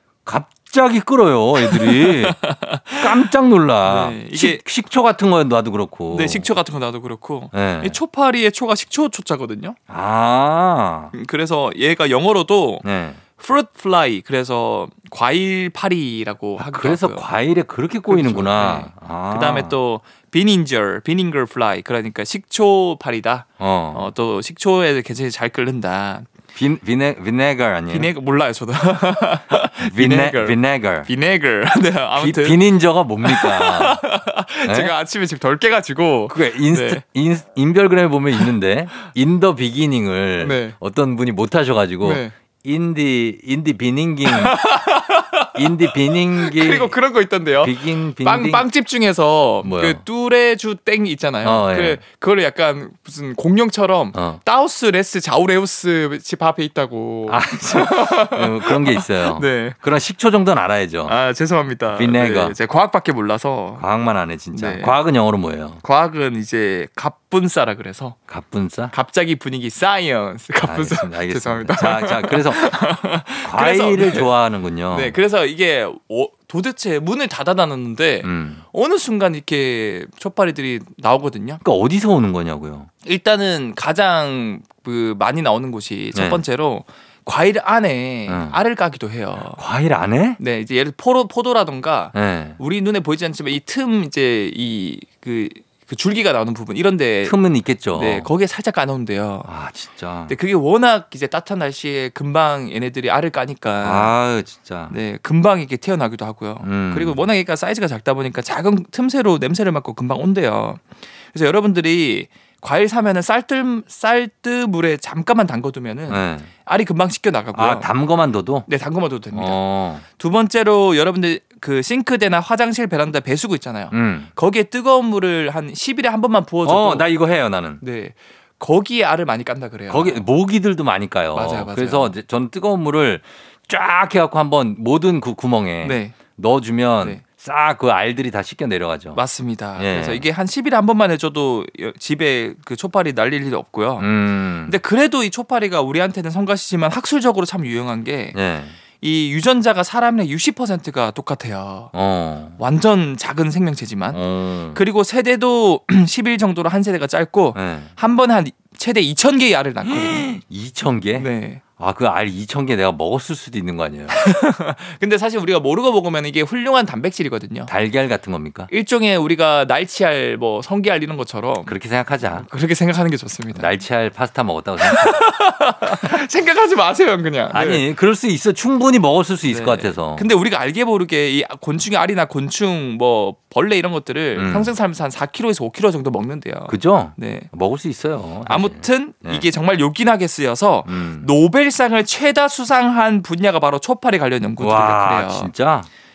갑자기 끓어요 애들이 깜짝 놀라 네, 이게- 식, 식초 같은 거 놔도 그렇고 네, 식초 같은 거 나도 그렇고. 네. 이 초파리의 초가 식초 초자거든요. 아 음, 그래서 얘가 영어로도 네. fruit fly 그래서 과일 파리라고 하기도 아, 그래서 하고요. 과일에 그렇게 꼬이는구나 그렇죠. 네. 아. 그다음에 또 비닝저, 비닝걸 플라이 그러니까 식초 파리다. 어. 어, 또 식초에 굉장히 잘 끓는다. 비, 비네, 비네거 아니에요 비네거 몰라요, 저도. 비네, 비네거. 비네거 비네거. 네, 비, 아무튼 비닌저가 뭡니까 네? 제가 아침에 지금 덜 깨가지고 그게 인스트, 네. 인, 인별그램에 보면 있는데 인더 비기닝을 네. 어떤 분이 못 하셔가지고 네. 인디 인디 비닝깅 인디 비닝기 그리고 그런 거 있던데요. 비긴 빈딩 빵 빵집 중에서 뭐요? 그 뚜레주 땡 있잖아요. 어, 그 예. 그걸 약간 무슨 공룡처럼 어. 따우스 레스 자우레우스 집 앞에 있다고. 아, 저, 어, 그런 게 있어요. 네. 그런 식초 정도는 알아야죠. 아 죄송합니다. 어. 비네거. 네, 제가 과학밖에 몰라서 과학만 안 해 진짜. 네. 과학은 영어로 뭐예요? 과학은 이제 갑분싸라 그래서 갑분싸. 갑자기 분위기 사이언스 갑분싸. 알겠습니다. 알겠습니다. 죄송합니다. 자, 자, 그래서 과일을 네. 좋아하는군요. 네, 그래서 이게 어, 도대체 문을 닫아놨는데 음. 어느 순간 이렇게 촛파리들이 나오거든요. 그러니까 어디서 오는 거냐고요. 일단은 가장 그 많이 나오는 곳이 네. 첫 번째로 과일 안에 음. 알을 까기도 해요. 과일 안 해? 네, 이제 예를 포로 포도라던가 네. 우리 눈에 보이지 않지만 이 틈 이제 이 그 그 줄기가 나오는 부분 이런데 예. 틈은 있겠죠. 네 거기에 네. 살짝 까놓은데요. 아 진짜. 근데 그게 워낙 이제 따뜻한 날씨에 금방 얘네들이 알을 까니까 아 진짜. 네 금방 이렇게 태어나기도 하고요. 음. 그리고 워낙 얘가 사이즈가 작다 보니까 작은 틈새로 냄새를 맡고 금방 온대요. 그래서 여러분들이 과일 사면은 쌀뜨 쌀뜨물에 잠깐만 담궈두면은 네. 알이 금방 씻겨 나가고요. 아 담궈만 둬도. 뭐- 네, 담궈만둬도 됩니다. 어. 두 번째로 여러분들 그 싱크대나 화장실 베란다 배수구 있잖아요. 음. 거기에 뜨거운 물을 한 10일에 한 번만 부어줘도 어, 나 이거 해요, 나는. 네 거기에 알을 많이 깐다 그래요. 거기 모기들도 많이 까요. 맞아요, 맞아요. 그래서 이제 저는 뜨거운 물을 쫙 해갖고 한번 모든 그 구멍에 네 넣어주면 네. 싹 그 알들이 다 씻겨 내려가죠. 맞습니다. 예. 그래서 이게 한 10일에 한 번만 해줘도 여- 집에 그 촉발이 날릴 일이 없고요. 음. 근데 그래도 이 초파리가 우리한테는 성가시지만 학술적으로 참 유용한 네. 예. 게 이 유전자가 사람의 60%가 똑같아요. 어. 완전 작은 생명체지만 어. 그리고 세대도 10일 정도로 한 세대가 짧고 예. 한 번에 한 최대 2,000개의 알을 낳거든요. 2천 개? 네. 아, 그 알 2천 개 내가 먹었을 수도 있는 거 아니에요? 근데 사실 우리가 모르고 먹으면 이게 훌륭한 단백질이거든요. 달걀 같은 겁니까? 일종의 우리가 날치알 뭐 성게알 이런 것처럼 그렇게 생각하자. 그렇게 생각하는 게 좋습니다. 날치알 파스타 먹었다고 생각. 생각하지 마세요, 그냥. 네. 아니, 그럴 수 있어. 충분히 먹었을 수 있을 네. 것 같아서. 근데 우리가 알게 모르게 이 곤충의 알이나 곤충 뭐 벌레 이런 것들을 음. 평생 살면서 한 4kg에서 5kg 정도 먹는데요. 그죠? 네. 먹을 수 있어요. 사실. 아무튼 네. 이게 정말 요긴하게 쓰여서 음. 노벨상을 최다 수상한 분야가 바로 초파리 관련 연구들이라 와, 그래요. 진짜?